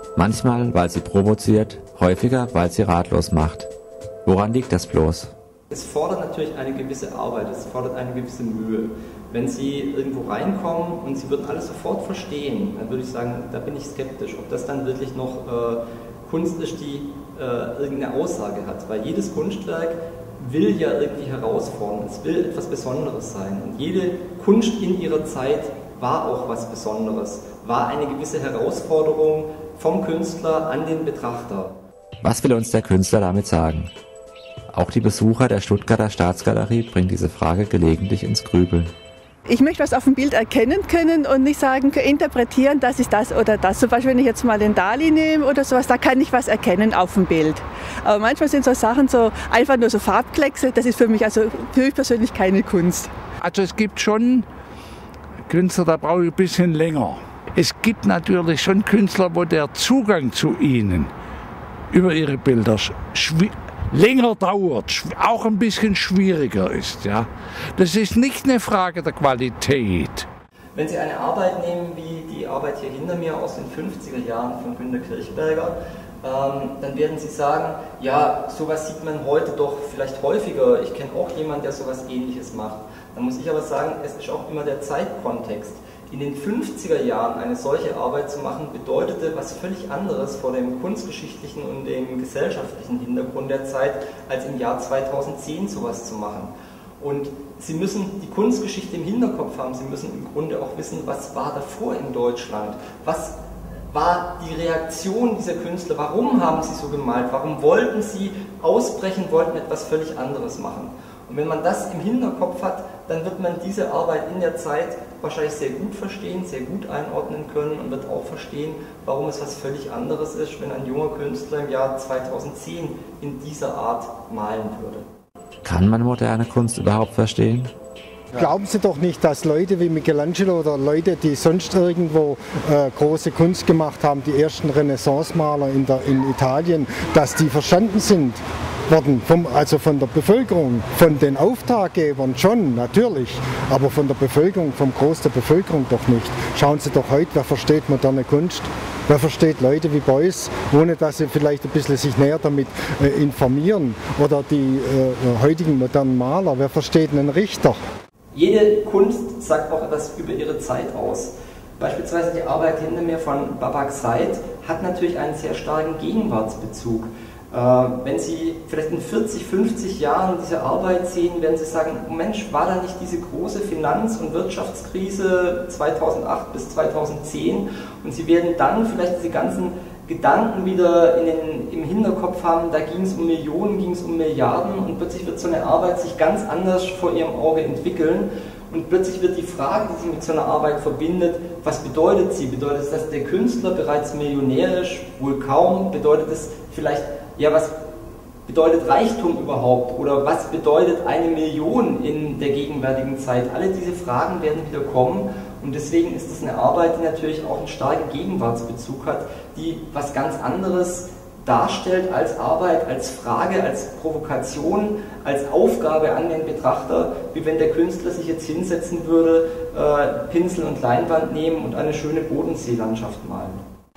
Manchmal, weil sie provoziert, häufiger, weil sie ratlos macht. Woran liegt das bloß? Es fordert natürlich eine gewisse Arbeit, es fordert eine gewisse Mühe. Wenn Sie irgendwo reinkommen und Sie würden alles sofort verstehen, dann würde ich sagen, da bin ich skeptisch, ob das dann wirklich noch äh, Kunst ist, die äh, irgendeine Aussage hat. Weil jedes Kunstwerk will ja irgendwie herausfordern, es will etwas Besonderes sein. Und jede Kunst in ihrer Zeit war auch was Besonderes, war eine gewisse Herausforderung vom Künstler an den Betrachter. Was will uns der Künstler damit sagen? Auch die Besucher der Stuttgarter Staatsgalerie bringen diese Frage gelegentlich ins Grübeln. Ich möchte was auf dem Bild erkennen können und nicht sagen, interpretieren, das ist das oder das. Zum Beispiel, wenn ich jetzt mal den Dali nehme oder sowas, da kann ich was erkennen auf dem Bild. Aber manchmal sind so Sachen so einfach nur so Farbkleckse, das ist für mich also für mich persönlich keine Kunst. Also es gibt schon Künstler, da brauche ich ein bisschen länger. Es gibt natürlich schon Künstler, wo der Zugang zu ihnen über ihre Bilder länger dauert, auch ein bisschen schwieriger ist. Ja. Das ist nicht eine Frage der Qualität. Wenn Sie eine Arbeit nehmen wie Arbeit hier hinter mir aus den 50er Jahren von Günter Kirchberger, ähm, dann werden Sie sagen, ja, sowas sieht man heute doch vielleicht häufiger. Ich kenne auch jemanden, der sowas ähnliches macht. Dann muss ich aber sagen, es ist auch immer der Zeitkontext in den 50er Jahren eine solche Arbeit zu machen, bedeutete was völlig anderes vor dem kunstgeschichtlichen und dem gesellschaftlichen Hintergrund der Zeit, als im Jahr 2010 sowas zu machen. Und Sie müssen die Kunstgeschichte im Hinterkopf haben, Sie müssen im Grunde auch wissen, was war davor in Deutschland, was war die Reaktion dieser Künstler, warum haben sie so gemalt, warum wollten sie ausbrechen, wollten etwas völlig anderes machen. Und wenn man das im Hinterkopf hat, dann wird man diese Arbeit in der Zeit wahrscheinlich sehr gut verstehen, sehr gut einordnen können und wird auch verstehen, warum es was völlig anderes ist, wenn ein junger Künstler im Jahr 2010 in dieser Art malen würde. Kann man moderne Kunst überhaupt verstehen? Glauben Sie doch nicht, dass Leute wie Michelangelo oder Leute, die sonst irgendwo äh, große Kunst gemacht haben, die ersten Renaissance-Maler in, in Italien, dass die verstanden sind worden, vom, also von der Bevölkerung, von den Auftraggebern schon, natürlich, aber von der Bevölkerung, vom Groß der Bevölkerung doch nicht. Schauen Sie doch heute, wer versteht moderne Kunst? Wer versteht Leute wie Beuys, ohne dass sie vielleicht ein bisschen sich näher damit äh, informieren? Oder die äh, heutigen modernen Maler, wer versteht einen Richter? Jede Kunst sagt auch etwas über ihre Zeit aus. Beispielsweise die Arbeit hinter mir von Babak Said hat natürlich einen sehr starken Gegenwartsbezug. Äh, wenn Sie vielleicht in 40, 50 Jahren diese Arbeit sehen, werden Sie sagen, Mensch, war da nicht diese große Finanz- und Wirtschaftskrise 2008 bis 2010? Und Sie werden dann vielleicht diese ganzen Gedanken wieder in den, im Hinterkopf haben, da ging es um Millionen, ging es um Milliarden und plötzlich wird so eine Arbeit sich ganz anders vor Ihrem Auge entwickeln und plötzlich wird die Frage, die sich mit so einer Arbeit verbindet, was bedeutet sie? Bedeutet es, dass der Künstler bereits Millionär ist? Wohl kaum. Bedeutet es vielleicht, ja, was bedeutet Reichtum überhaupt? Oder was bedeutet eine Million in der gegenwärtigen Zeit? Alle diese Fragen werden wieder kommen und deswegen ist es eine Arbeit, die natürlich auch einen starken Gegenwartsbezug hat, die was ganz anderes darstellt als Arbeit, als Frage, als Provokation, als Aufgabe an den Betrachter, wie wenn der Künstler sich jetzt hinsetzen würde, äh, Pinsel und Leinwand nehmen und eine schöne Bodenseelandschaft malen.